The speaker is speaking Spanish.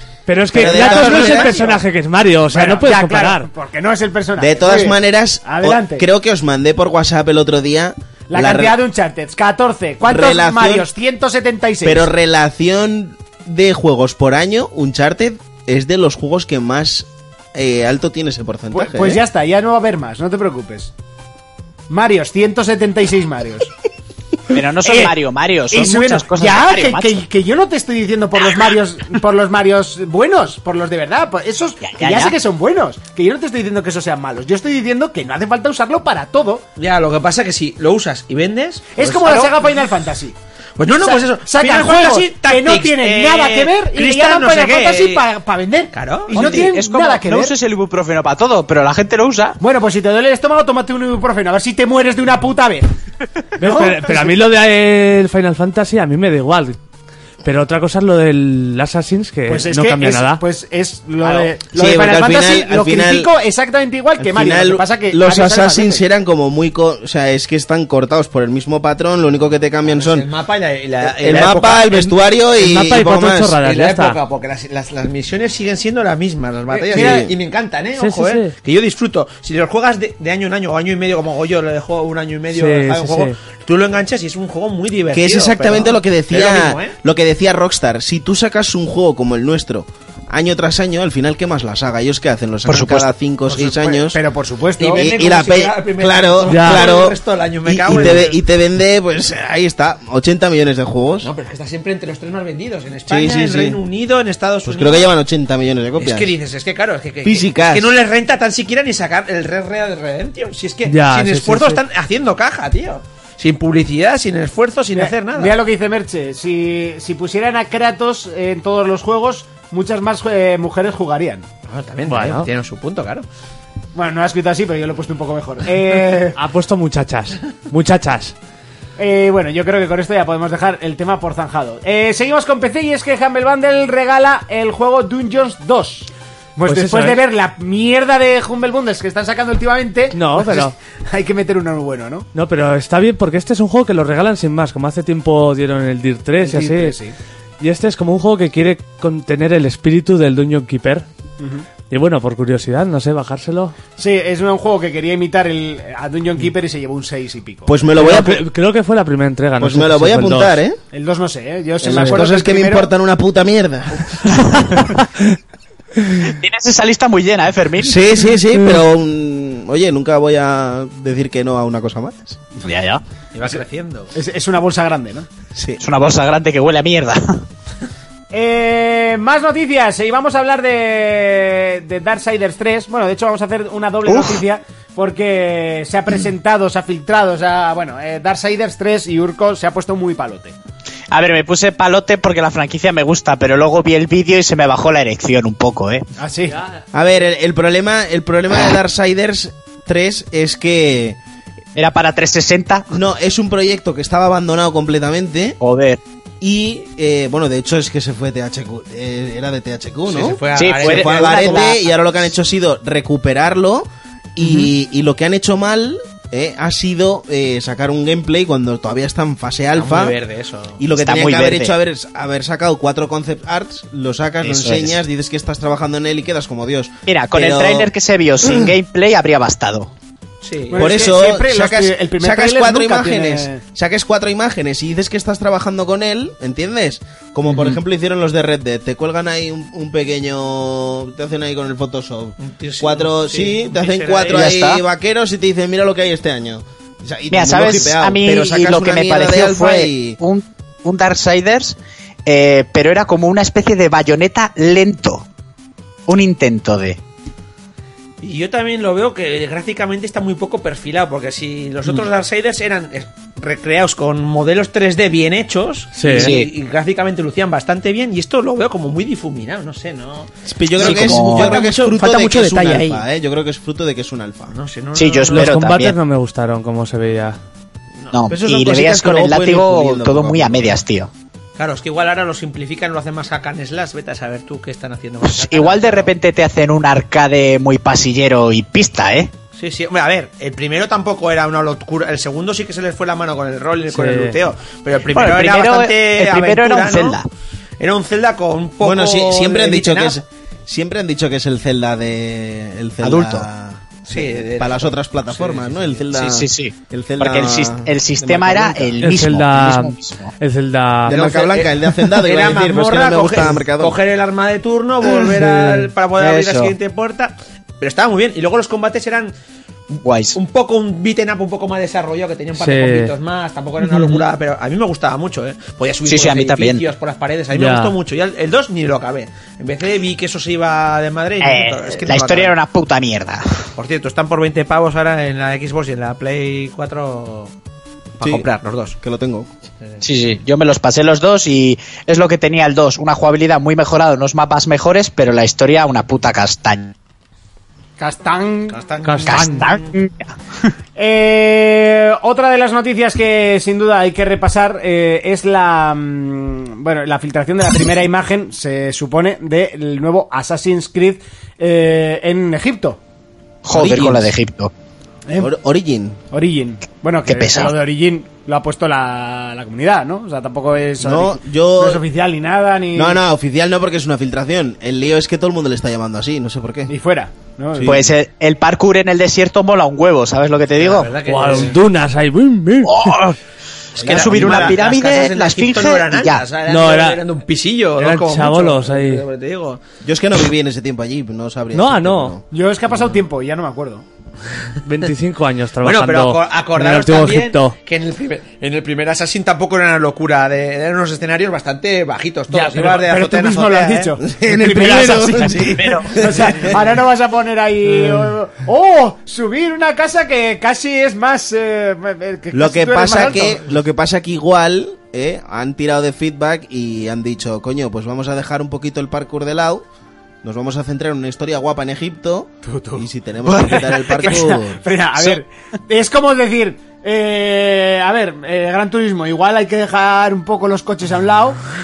Pero es que Pero de Kratos todas no es el maneras- personaje que es Mario. O sea, Bueno, no puedes ya, claro, comparar. porque no es el personaje. De todas Muy bien. maneras, Adelante. o- creo que os mandé por WhatsApp el otro día la, re- cantidad de Uncharted, 14. ¿Cuántos Relación- Marios? 176. Pero relación de juegos por año, Uncharted es de los juegos que más eh, alto tiene ese pues, porcentaje. pues ¿eh? ya está, ya no va a haber más, no te preocupes. Marios, 176 Marios. Pero no son Eh, Mario, Mario, son y si- muchas bueno, cosas de Ya, Mario, que- macho. que, que yo no te estoy diciendo por los Marios, por los Marios buenos, por los de verdad, por esos que ya, Ya, ya, ya. sé que son buenos, que yo no te estoy diciendo que esos sean malos, yo estoy diciendo que no hace falta usarlo para todo. Ya, lo que pasa que si lo usas y vendes. es pues, como la claro. saga Final Fantasy. Pues no, no, Sa- pues eso. Sacan Final juegos Fantasy que no Tactics, tienen eh, nada que ver y le Crystal, llaman no sé Final qué, Fantasy eh. para vender. Claro. y no Monty, tienen es como, nada que no ver. uses el ibuprofeno para todo, pero la gente lo usa. Bueno, pues si te duele el estómago, tómate un ibuprofeno, a ver si te mueres de una puta vez. Eh, Pero, pero- pero a mí lo de el Final Fantasy a mí me da igual. Pero otra cosa es lo del Assassin's que Pues es no que cambia es- nada. Pues es lo Claro. de, lo Sí, de porque Final al Fantasy, final- al lo final- critico exactamente igual Al que Mario. final, lo que pasa que los Mario sale más Assassins veces. eran como muy... co- o sea, es que están cortados por el mismo patrón, lo único que te cambian El son mapa y la. y la- y el la mapa, época. el vestuario y, el mapa y y poco cuatro más. chorradas. Y la Ya está. época, porque las, las- las misiones siguen siendo las mismas, las batallas. mira, y- y me encantan, ¿eh? Sí, Ojo, sí, ¿eh? sí. Que yo disfruto. Si los juegas de, de año en año o año y medio, como hago yo, lo dejo un año y medio, Sí, dejado sí, un juego, sí. tú lo enganchas y es un juego muy divertido. Que es exactamente pero- lo que pero es decía lo mismo, ¿eh? lo que decía Rockstar. Si tú sacas un juego como el nuestro año tras año, al final quemas la saga. Ellos qué hacen, los Por sacan supuesto. cada 5 o 6 Pero- años. Pero por supuesto. Y vende y, y como la si pe- fuera el primer claro, juego claro. del resto del año, me y, cago y en te ve- Dios. y te vende, pues ahí está, 80 millones de juegos. No, pues, pero es que está siempre entre los tres más vendidos. En España, sí, en sí. Reino Unido, en Estados pues creo Unidos. que llevan 80 millones de copias. Es que dices, es que claro, es que, que- Físicas. es que no les renta tan siquiera ni sacar el Red Red Redemption. Si es que Ya, sin sí, sí, esfuerzo sí. están haciendo caja, tío. Sin publicidad, sin esfuerzo, sin Mira- hacer nada. Mira lo que dice Merche. Si, si pusieran a Kratos en todos los juegos, muchas más eh, mujeres jugarían. Ah, también Bueno. tiene, tiene su punto, claro. Bueno, no lo ha escrito así, pero yo lo he puesto un poco mejor. Eh, Ha puesto muchachas. Muchachas. eh, bueno, yo creo que con esto ya podemos dejar el tema por zanjado. Eh, seguimos con PC y es que Humble Bundle regala el juego Dungeons 2. Pues, Pues eso, después ¿eh? de ver la mierda de Humble Bundles que están sacando últimamente... No, pues pero- Hay que meter uno bueno, ¿no? No, pero está bien porque este es un juego que lo regalan sin más, como hace tiempo dieron el Dirt 3 El y Dirt así. 3, sí. Y este es como un juego que quiere contener el espíritu del Dungeon Keeper. Y bueno, por curiosidad, no sé, bajárselo. Sí, es un juego que quería imitar el, a Dungeon Keeper y se llevó un 6 y pico. Pues me lo voy a, Creo- apu- creo que fue la primera entrega. no pues sé me si lo voy a fue el apuntar, 2. ¿eh? el 2 no sé, ¿eh? Yo sí En me las acuerdo cosas del que me primero. importan una puta mierda. Tienes esa lista muy llena, ¿eh, Fermín? Sí, sí, sí, pero mm, oye, nunca voy a decir que no a una cosa más. Ya, ya. Y va creciendo. Es, es una bolsa grande, ¿no? Sí. Es una bolsa grande que huele a mierda. Eh, más noticias. Y vamos a hablar de, de Darksiders 3. Bueno, de hecho, vamos a hacer una doble noticia. Porque se ha presentado, se ha filtrado. O sea, bueno, eh, Darksiders 3 y Urco se ha puesto muy palote. A ver, me puse palote porque la franquicia me gusta, pero luego vi el vídeo y se me bajó la erección un poco, ¿eh? Ah, sí. A ver, el, el problema, el problema de Darksiders 3 es que Era para 360. no es un proyecto que estaba abandonado completamente Joder. y eh, bueno, de hecho es que se fue THQ, eh, era de THQ, ¿no? Sí, se fue a- Sí, a- Se fue al Era garete como- y ahora lo que han hecho ha sido recuperarlo y, y lo que han hecho mal eh, ha sido eh, sacar un gameplay cuando todavía está en fase alfa. Muy verde eso. Y lo que Está tenía muy que haber verde. hecho haber, haber sacado cuatro concept arts, lo sacas, lo Eso enseñas, dices que estás trabajando en él y quedas como Dios. Mira, con Pero- el tráiler que se vio sin gameplay habría bastado. Sí. Bueno, Por es que eso siempre los sacas, pri- el primer sacas tráiler cuatro nunca imágenes, tiene- sacas cuatro imágenes y dices que estás trabajando con él, ¿entiendes? Como por ejemplo hicieron los de Red Dead, te cuelgan ahí un, un pequeño, te hacen ahí con el Photoshop, Un teaser, cuatro, sí, sí, un te hacen teaser cuatro ahí. ahí Ya está. vaqueros y te dicen mira lo que hay este año. O sea, y todo Mira, el mundo ¿sabes? hypeado, a mí pero sacas lo que una me mierda de pareció alfa fue y- un, un Darksiders, eh, pero era como una especie de bayoneta lento. Un intento de. Y yo también lo veo que gráficamente está muy poco perfilado, porque si los otros Darksiders eran eh, recreados con modelos 3D bien hechos, Sí. y, Sí. y gráficamente lucían bastante bien, y esto lo veo como muy difuminado, no sé, no... Yo creo, Sí, que, es, como- yo Falta creo que es mucho- fruto falta de mucho que es un detalle alfa, ¿eh? Yo creo que es fruto de que es un alfa. No sé, no... Sí, yo no- espero Los combates también. no me gustaron como se veía. No, pero eso son y le cositas veías que con luego el pueden ir látigo puliendo todo poco a muy a poco. medias, tío. Claro, es que igual ahora lo simplifican, lo hacen más hack and slash, vete a saber tú qué están haciendo. con Pues hack and igual de slash, pero- repente te hacen un arcade muy pasillero y pista, ¿eh? Sí, sí, hombre, a ver, el primero tampoco era una locura, el segundo sí que se les fue la mano con el rol y con Sí. el luteo, pero el primero, Bueno, el era primero- bastante el primero era aventura, un ¿no? Zelda. Era un Zelda con un poco Bueno, sí, siempre de han dicho beaten que up. es siempre han dicho que es el Zelda de el Zelda Adulto. Sí, Sí, de- para las otras plataformas, ¿no? El Zelda Sí, sí, sí. El Zelda Porque el, sis- el de sistema marca era blanca. el El mismo. Zelda. el mismo, mismo. El Zelda. de marca Entonces, blanca, eh, el de hacendado iba era a decir, pues que no mazmorra, me gusta coger, mercado. coger el arma de turno, volver al, para poder abrir la Eso. siguiente puerta. Pero estaba muy bien. Y luego los combates eran guays. un poco un beaten up un poco más desarrollado que tenía un par Sí. de conflictos más tampoco era una locura pero a mí me gustaba mucho eh podía subir Sí, por sí, los a mí también. edificios, por las paredes a mí Ya. me gustó mucho ya el- el 2 ni lo acabé empecé vi que eso se iba de madre y Eh, es que no la lo acabé. historia era una puta mierda. por cierto están por 20 pavos ahora en la Xbox y en la Play 4 para Sí. comprar los dos Que lo tengo. Sí, sí, yo me los pasé los dos y es lo que tenía el 2, una jugabilidad muy mejorada, unos mapas mejores, pero la historia una puta castaña. Castán. Castaña. Eh, otra de las noticias que sin duda hay que repasar eh, es la mm, bueno la filtración de la primera imagen se supone del nuevo Assassin's Creed eh, en Egipto Joder con la de Egipto. Eh. Or- Origin. Origin bueno que Qué pesado. lo de Origin lo ha puesto la, la comunidad no o sea tampoco es No, ori- yo- no es oficial ni nada ni No, no, oficial no porque es una filtración. El lío es que todo el mundo le está llamando así, no sé por y qué. fuera ¿no? Pues el, el parkour en el desierto mola un huevo, ¿sabes lo que te digo? Guau, dunas ahí. bim, bim. Oh, es que Era subir encima una las- las casas pirámide, en la Egipto esfinge no eran y ya. altas, eran- No, era- eran de un pisillo dos eran como mucho, chabolos ahí. lo que te digo Yo es que no viví en ese tiempo allí, no sabría. No, ah, decirte, no. pero- yo es que ha pasado tiempo y ya no me acuerdo 25 años Bueno, trabajando pero aco- en el acordaros antiguo también Egipto. que en el, primer, en el primer Assassin tampoco era una locura, de, eran unos escenarios bastante bajitos todos. Ya, ibas de pero azotea tú en mismo lo has azotea, dicho. ¿eh? En el primero. sí. O sea, ahora no vas a poner ahí. oh, ¡Oh! Subir una casa que casi es más. eh, que Lo casi que tú eres pasa más que alto. lo que pasa que igual eh, han tirado de feedback y han dicho, coño, pues vamos a dejar un poquito el parkour de lado. Nos vamos a centrar en una historia guapa en Egipto. Y si tenemos que quitar el parkour. Espera, a ver. Es como decir. eh, a ver, eh, Gran Turismo, igual hay que dejar un poco los coches a un lado